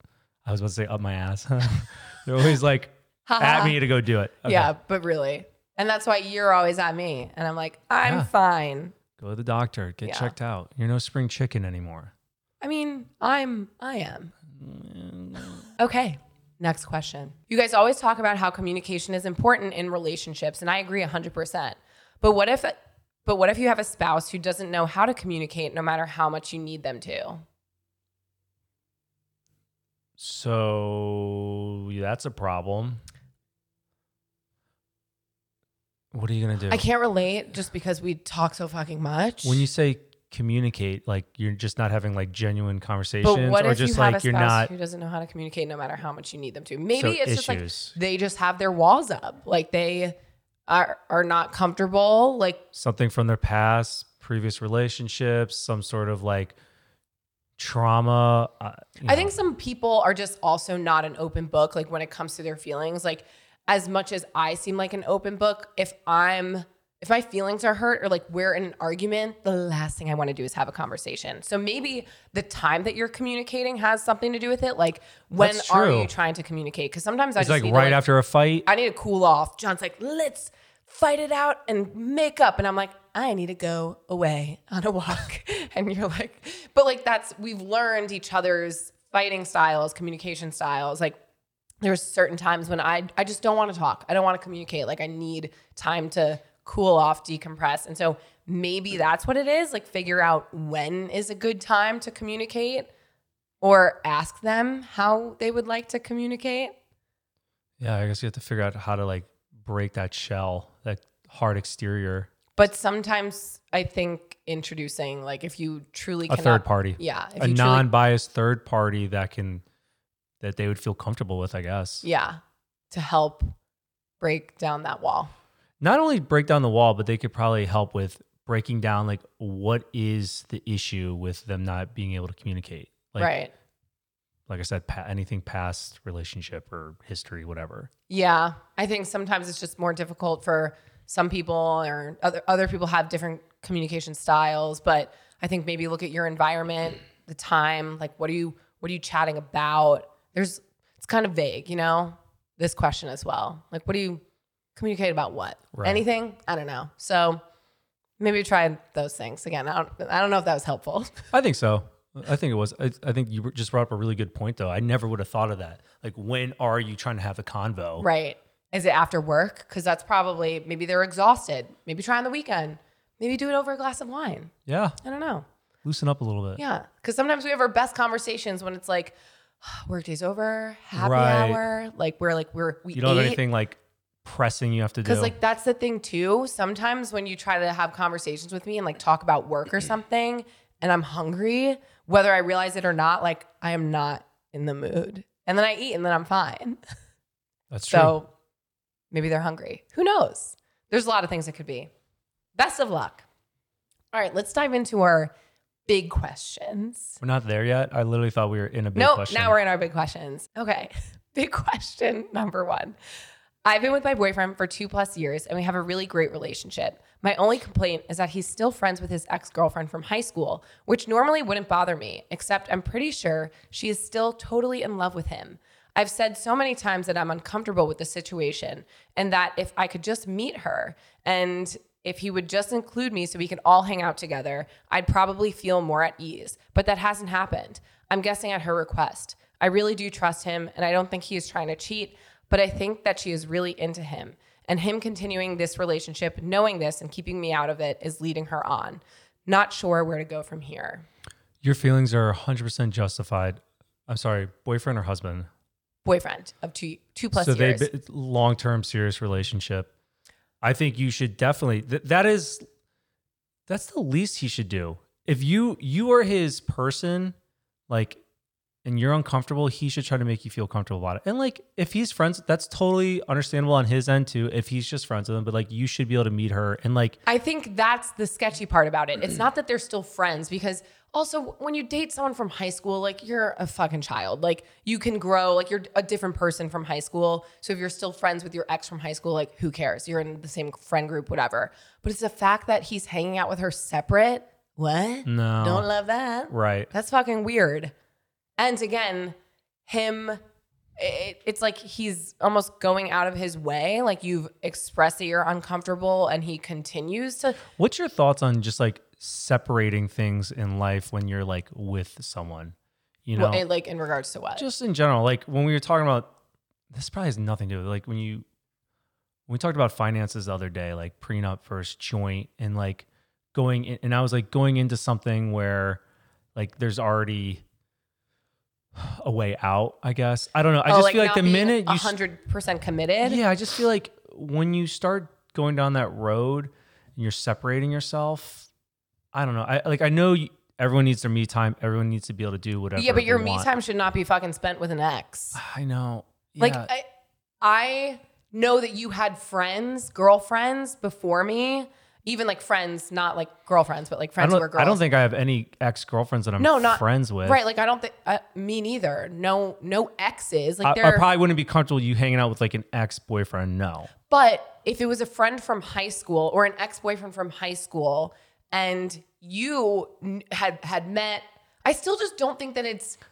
I was about to say up my ass. they're always like Ha, ha, at ha. me to go do it. Okay, Yeah, but really, and that's why you're always at me, and I'm like, I'm Yeah. fine. Go to the doctor, get Yeah. checked out. You're no spring chicken anymore. I mean, I'm I am. Mm. Okay. Next question. You guys always talk about how communication is important in relationships and I agree 100%. But what if but what if you have a spouse who doesn't know how to communicate no matter how much you need them to? So that's a problem. What are you gonna do? I can't relate just because we talk so fucking much. When you say communicate, like you're just not having like genuine conversations, but what or if just you have like a you're spouse not who doesn't know how to communicate no matter how much you need them to? Maybe it's just like issues. they just have their walls up. Like they are are not comfortable. Like something from their past, previous relationships, some sort of like trauma. Uh, you I know. think some people are just also not an open book, like when it comes to their feelings. Like, as much as I seem like an open book, if I'm if my feelings are hurt or like we're in an argument, the last thing I want to do is have a conversation. So maybe the time that you're communicating has something to do with it. Like, when That's are true. you trying to communicate? Because sometimes I it's just like need right to, like, after a fight. I need to cool off. John's like, let's fight it out and make up. And I'm like, I need to go away on a walk. and you're like, but like that's we've learned each other's fighting styles, communication styles. Like there's certain times when I I just don't want to talk. I don't want to communicate. Like I need time to cool off, decompress. And so maybe that's what it is. Like figure out when is a good time to communicate or ask them how they would like to communicate. yeah, I guess you have to figure out how to like break that shell, that hard exterior. But sometimes I think introducing, like, if you truly A cannot, third party. yeah, if a you truly- non-biased third party that can that they would feel comfortable with, I guess. yeah, to help break down that wall. Not only break down the wall, but they could probably help with breaking down like what is the issue with them not being able to communicate. Like right. like I said, pa- anything past relationship or history, whatever. Yeah, I think sometimes it's just more difficult for some people, or other other people have different communication styles. But I think maybe look at your environment, the time, like what are you what are you chatting about? There's it's kind of vague, you know. This question as well, like what do you communicate about? What Right. anything? I don't know. So maybe try those things again. I don't I don't know if that was helpful. I think so. I think it was. I, I think you just brought up a really good point, though. I never would have thought of that. Like, when are you trying to have a convo? Right. Is it after work? Because that's probably maybe they're exhausted. Maybe try on the weekend. Maybe do it over a glass of wine. Yeah, I don't know. loosen up a little bit. Yeah. Because sometimes we have our best conversations when it's like, workday's over, happy Right. hour. Like we're like, we're, we You don't have ate. anything like pressing you have to do. Because like that's the thing too. Sometimes when you try to have conversations with me and like talk about work or something, and I'm hungry, whether I realize it or not, like I am not in the mood. And then I eat and then I'm fine. That's true. So maybe they're hungry. Who knows? There's a lot of things it could be. Best of luck. All right, let's dive into our big questions. We're not there yet. I literally thought we were in a big No, question. now we're in our big questions. Okay. Big question number one. I've been with my boyfriend for two plus years and we have a really great relationship. My only complaint is that he's still friends with his ex girlfriend from high school, which normally wouldn't bother me, except I'm pretty sure she is still totally in love with him. I've said so many times that I'm uncomfortable with the situation and that if I could just meet her and if he would just include me so we can all hang out together, I'd probably feel more at ease. But that hasn't happened. I'm guessing at her request. I really do trust him, and I don't think he is trying to cheat, but I think that she is really into him. And him continuing this relationship, knowing this and keeping me out of it, is leading her on. Not sure where to go from here. Your feelings are 100% justified. I'm sorry, boyfriend or husband? Boyfriend of two two plus so years. they long term serious relationship. I think you should definitely th- that is that's the least he should do. If you you are his person, like and you're uncomfortable, he should try to make you feel comfortable about it. And like if he's friends, that's totally understandable on his end too. If he's just friends with him, but like you should be able to meet her and like I think that's the sketchy part about it. It's not that they're still friends because also when you date someone from high school, like you're a fucking child. Like you can grow, like you're a different person from high school. So if you're still friends with your ex from high school, like who cares? You're in the same friend group, whatever. But it's the fact that he's hanging out with her separate. What? no Don't love that. right. That's fucking weird. And again, him, it, it's like he's almost going out of his way. Like you've expressed that you're uncomfortable and he continues to. What's your thoughts on just like separating things in life when you're like with someone? You know, Well, it- eh, like in regards to what? just in general, like when we were talking about this probably has nothing to do with like when you when we talked about finances the other day, like prenup versus joint and like going in and I was like going into something where like there's already a way out, I guess. I don't Oh, know. I just feel like the minute you s- hundred percent committed. yeah, I just feel like when you start going down that road and you're separating yourself, I don't know. I like I know you, everyone needs their me time. Everyone needs to be able to do whatever. yeah, but your they me want. time should not be fucking spent with an ex. I know. Like Yeah. I, I know that you had friends, girlfriends before me, even like friends, not like girlfriends, but like I friends who were don't, girls. I don't think I have any ex girlfriends that I'm No, not- friends with. right. Like I don't think uh, me neither. No, no exes. I, Like I there. probably wouldn't be comfortable you hanging out with like an ex boyfriend. No. But if it was a friend from high school or an ex-boyfriend from high school and you n- had had met, I still just don't think that it's